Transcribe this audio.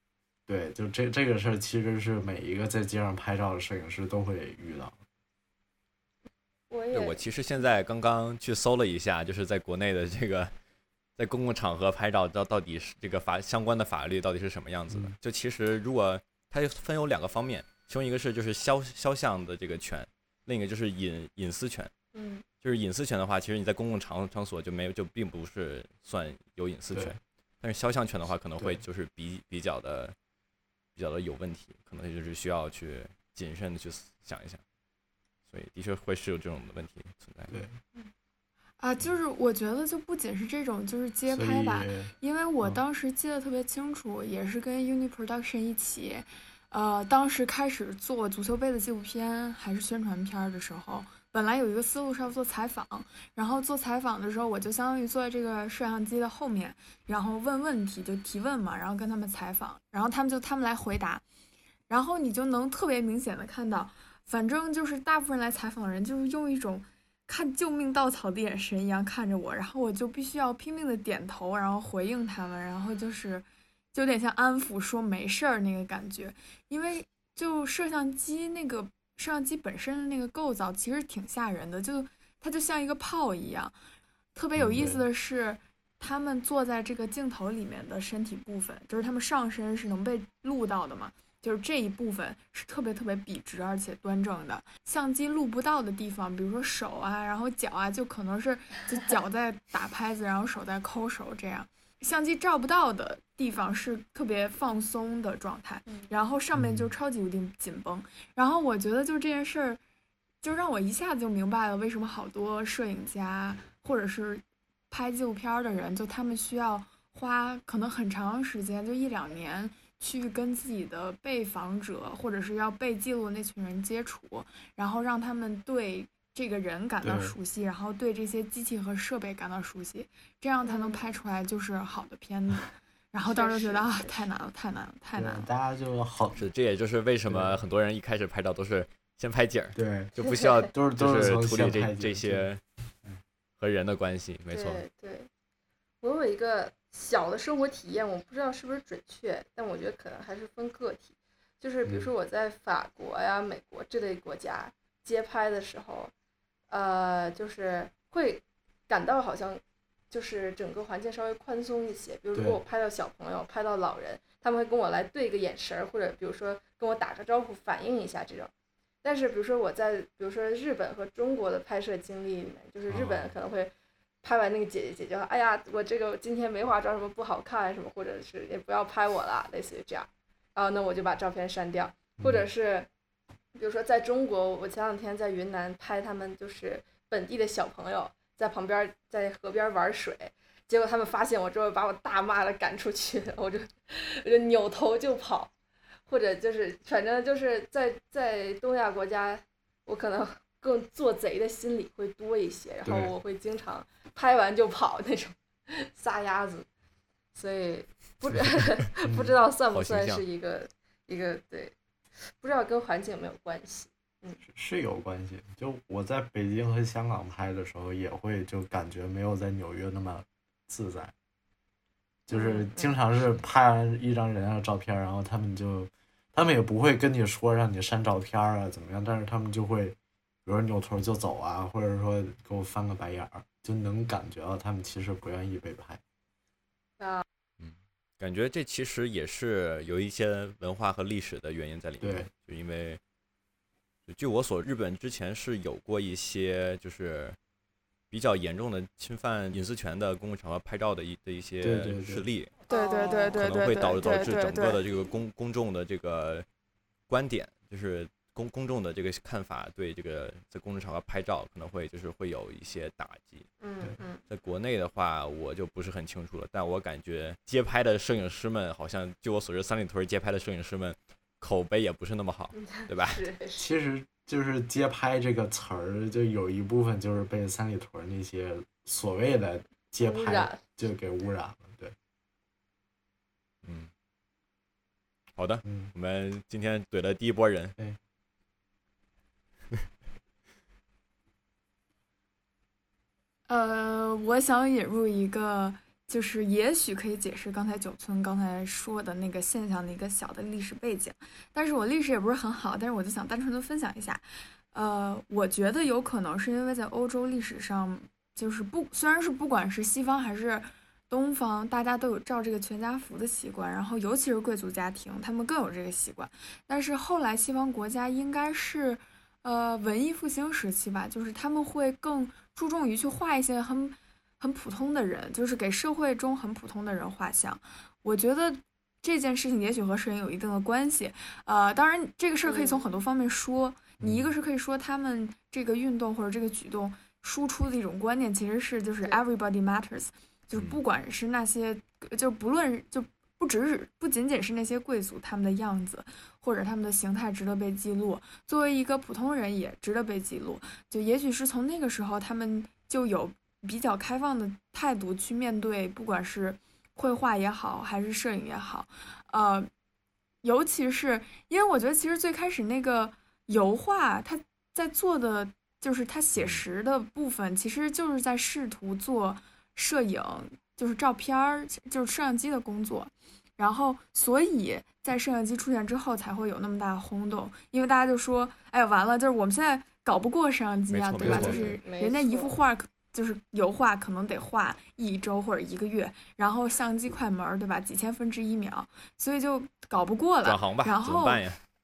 对，就这这个事儿，其实是每一个在街上拍照的摄影师都会遇到。我我其实现在刚刚去搜了一下，就是在国内的这个在公共场合拍照，到到底是这个法相关的法律到底是什么样子的嗯？就其实如果它分有两个方面，其中一个是就是肖肖像的这个权，另一个就是隐隐私权。嗯。就是隐私权的话，其实你在公共场场所就没有就并不是算有隐私权，但是肖像权的话可能会就是比比较的比较的有问题，可能就是需要去谨慎的去想一想，所以的确会是有这种的问题存在。对，啊，就是我觉得就不仅是这种，就是街拍吧，因为我嗯。当时记得特别清楚，也是跟 Uni Production 一起，呃，当时开始做足球杯的纪录片还是宣传片的时候，本来有一个思路是要做采访，然后做采访的时候，我就相当于坐在这个摄像机的后面，然后问问题，就提问嘛，然后跟他们采访，然后他们就他们来回答，然后你就能特别明显的看到，反正就是大部分来采访的人就是用一种。看救命稻草的眼神一样看着我，然后我就必须要拼命的点头，然后回应他们，然后就是就有点像安抚说没事儿那个感觉，因为就摄像机那个摄像机本身的那个构造其实挺吓人的，就它就像一个炮一样。特别有嗯意思的是，他们坐在这个镜头里面的身体部分，就是他们上身是能被录到的嘛，就是这一部分是特别特别笔直而且端正的。相机录不到的地方，比如说手啊，然后脚啊，就可能是就脚在打拍子，然后手在抠手这样。相机照不到的地方是特别放松的状态，嗯然后上面就嗯超级无敌紧绷。然后我觉得就这件事儿，就让我一下子就明白了为什么好多摄影家或者是拍纪录片儿的人，就他们需要花可能很长时间，就一两年。去跟自己的被访者或者是要被记录的那群人接触，然后让他们对这个人感到熟悉，然后对这些机器和设备感到熟悉，这样才能嗯拍出来就是好的片子。然后确当时觉得啊，太难了，太难了，太难了。大家就好，是，这也就是为什么很多人一开始拍照都是先拍景儿，对，就不需要 都是就都是处理这这些和人的关系，没错。对对，我有一个小的生活体验，我不知道是不是准确，但我觉得可能还是分个体。就是比如嗯说我在法国呀、美国这类国家街拍的时候，呃，就是会感到好像就是整个环境稍微宽松一些。比如如果我拍到小朋友、拍到老人，他们会跟我来对个眼神儿，或者比如说跟我打个招呼，反映一下这种。但是比如说我在比如说日本和中国的拍摄经历里面，就是日本哦可能会拍完那个姐姐姐姐说，哎呀，我这个今天没化妆，什么不好看什么，或者是也不要拍我了，类似于这样。然后那我就把照片删掉，或者是比如说在中国，我前两天在云南拍他们就是本地的小朋友在旁边在河边玩水。结果他们发现我之后，把我大骂了赶出去，我就我就扭头就跑，或者就是反正就是在在东亚国家，我可能更做贼的心理会多一些，然后我会经常拍完就跑那种撒丫子。所以不知 不知道算不算是一个一个对，不知道跟环境有没有关系。是有关系。就我在北京和香港拍的时候，也会就感觉没有在纽约那么自在，就是嗯经常是拍完一张人家的照片，然后他们就，他们也不会跟你说让你删照片啊怎么样，但是他们就会，比如说扭头就走啊，或者说给我翻个白眼儿，就能感觉到他们其实不愿意被拍。感觉这其实也是有一些文化和历史的原因在里面对，就因为，就据我所，日本之前是有过一些就是比较严重的侵犯隐私权的公共场合拍照的一的一些对对对。事例，对对对对可能会对对导导致对对整个的这个公公众的这个观点，就是公公众的这个看法对这个在公众场合拍照可能会就是会有一些打击。嗯嗯，在国内的话，我就不是很清楚了，但我感觉街拍的摄影师们好像，据我所知，三里屯街拍的摄影师们口碑也不是那么好，对吧？其实就是街拍这个词儿，就有一部分就是被三里屯那些所谓的街拍就给污染了。对，嗯，好的，嗯，我们今天怼了第一波人，呃，我想引入一个，就是也许可以解释刚才九村刚才说的那个现象的一个小的历史背景，但是我历史也不是很好，但是我就想单纯的分享一下。呃，我觉得有可能是因为在欧洲历史上，就是不虽然是不管是西方还是东方，大家都有照这个全家福的习惯，然后尤其是贵族家庭，他们更有这个习惯。但是后来西方国家应该是，呃，文艺复兴时期吧，就是他们会更注重于去画一些很很普通的人，就是给社会中很普通的人画像。我觉得这件事情也许和摄影有一定的关系。呃，当然这个事儿可以从很多方面说。你一个是可以说他们这个运动或者这个举动输出的一种观念，其实是就是 everybody matters，就是不管是那些就不论就不只是不仅仅是那些贵族他们的样子或者他们的形态值得被记录，作为一个普通人也值得被记录。就也许是从那个时候，他们就有比较开放的态度去面对，不管是绘画也好，还是摄影也好，呃，尤其是因为我觉得其实最开始那个油画，它在做的就是它写实的部分，其实就是在试图做摄影，就是照片儿，就是摄像机的工作。然后，所以在摄像机出现之后，才会有那么大的轰动，因为大家就说：“哎呀，完了，就是我们现在搞不过摄像机啊，对吧？就是人家一幅画可就是油画，可能得画一周或者一个月，然后相机快门儿，对吧？几千分之一秒，所以就搞不过了。转行吧，然后怎么办呀？